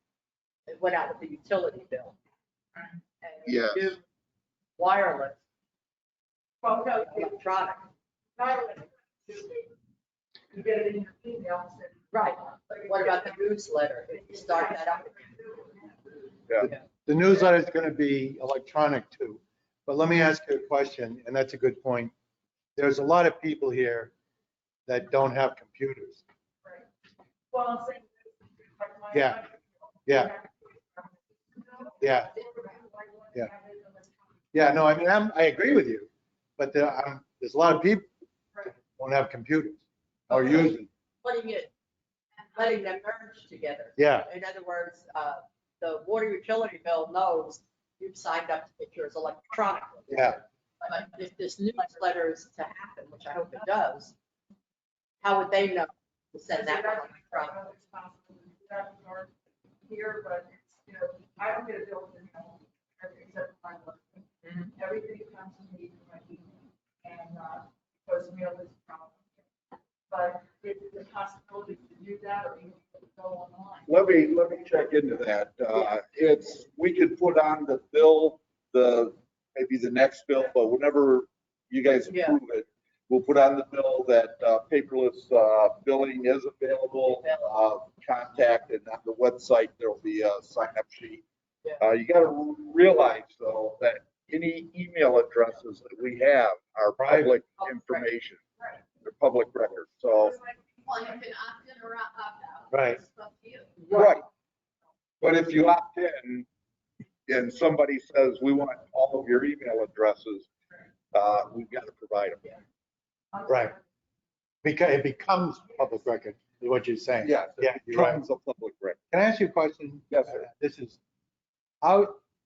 it went out with the utility bill. And Yes. new Wireless, Well, no, it's electronic, not, you get it in your email, so. right. What about the newsletter? If you start that up, The newsletter is going to be electronic too. But let me ask you a question, and that's a good point. There's a lot of people here that don't have computers. Right. Well, I'm saying. like, my- Yeah. Yeah. Yeah. Yeah. Yeah, no, I mean, I'm, I agree with you, but there, um, there's a lot of people that don't have computers or use them. putting it, letting them merge together. Yeah, In other words, uh, the water utility bill knows you've signed up to get yours electronically. yeah, But if this newsletter is to happen, which I hope it does, how would they know to send that one electronically? Here, but it's, you know, I don't get a bill from home, except for my work. Mm-hmm. Everything comes to me from my email, and, uh, because mail is a problem. But if the possibility to do that, or even go online. Let me, let me check into that. Uh, It's, we could put on the bill, the, maybe the next bill, but whenever you guys Yeah. approve it, we'll put on the bill that uh, paperless uh, billing is available. Uh, Contact and on the website, there'll be a sign-up sheet. Yeah. Uh, You got to realize though, that any email addresses that we have are public information. Right. They're public record, so. It's like, Well, you can opt in or opt out. Right. It's up to you. Right. But if you opt in and somebody says, we want all of your email addresses, uh, we've got to provide them. I'm- Right. because it becomes public record, is what you're saying. Yes, Yeah, it you're right. becomes a public record. Can I ask you a question? Uh, Yes, sir. This is, how,